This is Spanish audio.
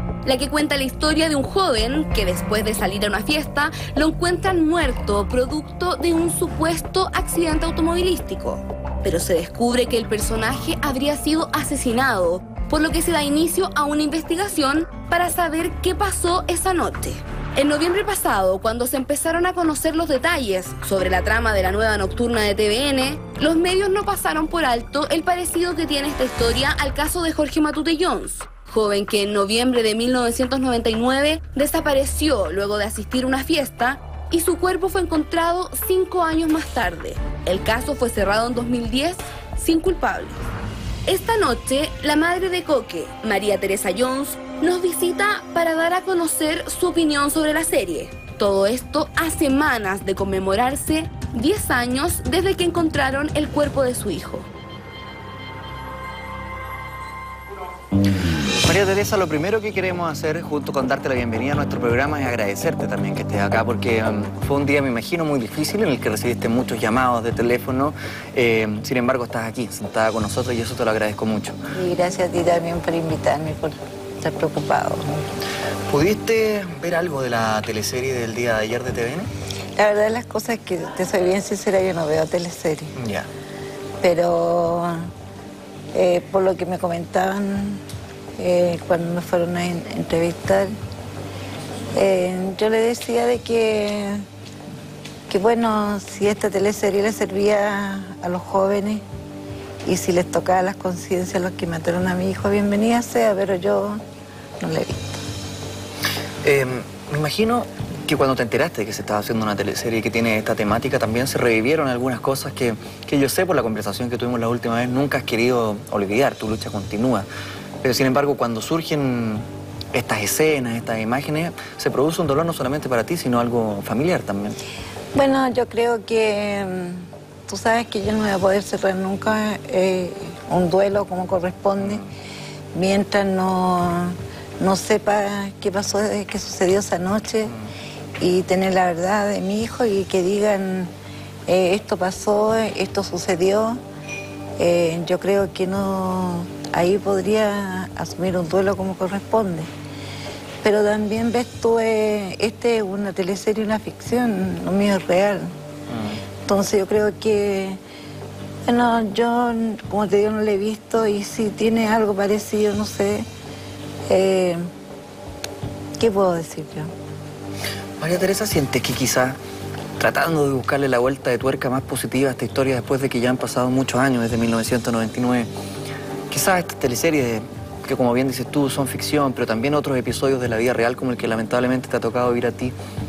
la que cuenta la historia de un joven que después de salir a una fiesta lo encuentran muerto producto de un supuesto accidente automovilístico. Pero se descubre que el personaje habría sido asesinado, por lo que se da inicio a una investigación para saber qué pasó esa noche. En noviembre pasado, cuando se empezaron a conocer los detalles sobre la trama de la nueva nocturna de TVN, los medios no pasaron por alto el parecido que tiene esta historia al caso de Jorge Matute Jones, joven que en noviembre de 1999 desapareció luego de asistir a una fiesta y su cuerpo fue encontrado cinco años más tarde. El caso fue cerrado en 2010 sin culpables. Esta noche, la madre de Coque, María Teresa Jones, nos visita para dar a conocer su opinión sobre la serie. Todo esto a semanas de conmemorarse 10 años desde que encontraron el cuerpo de su hijo. María Teresa, lo primero que queremos hacer, junto con darte la bienvenida a nuestro programa, es agradecerte también que estés acá, porque um, fue un día, me imagino, muy difícil en el que recibiste muchos llamados de teléfono. Eh, sin embargo, estás aquí, sentada con nosotros, y eso te lo agradezco mucho. Y gracias a ti también por invitarme, por estar preocupado. ¿Pudiste ver algo de la teleserie del día de ayer de TVN? La verdad de las cosas es que, te soy bien sincera, yo no veo teleseries. Ya. Pero eh, por lo que me comentaban eh, cuando me fueron a en- entrevistar, eh, yo le decía de que, que, bueno, si esta teleserie le servía a los jóvenes y si les tocaba las conciencias a los que mataron a mi hijo, bienvenida sea, pero yo no la he visto. Eh, me imagino que cuando te enteraste de que se estaba haciendo una teleserie que tiene esta temática, también se revivieron algunas cosas que, que yo sé por la conversación que tuvimos la última vez, nunca has querido olvidar, tu lucha continúa. Pero sin embargo, cuando surgen estas escenas, estas imágenes, se produce un dolor no solamente para ti, sino algo familiar también. Bueno, yo creo que mm, tú sabes que yo no voy a poder cerrar nunca eh, un duelo como corresponde mientras no, no sepa qué pasó, qué sucedió esa noche y tener la verdad de mi hijo y que digan eh, esto pasó, esto sucedió. Eh, yo creo que no ahí podría asumir un duelo como corresponde. Pero también ves tú, eh, este es una teleserie, una ficción, lo mío es real. Entonces yo creo que, bueno, yo como te digo no lo he visto y si tiene algo parecido, no sé, eh, ¿qué puedo decir yo? María Teresa, ¿sientes que quizás tratando de buscarle la vuelta de tuerca más positiva a esta historia después de que ya han pasado muchos años, desde 1999, quizás estas teleseries que como bien dices tú son ficción, pero también otros episodios de la vida real como el que lamentablemente te ha tocado vivir a ti,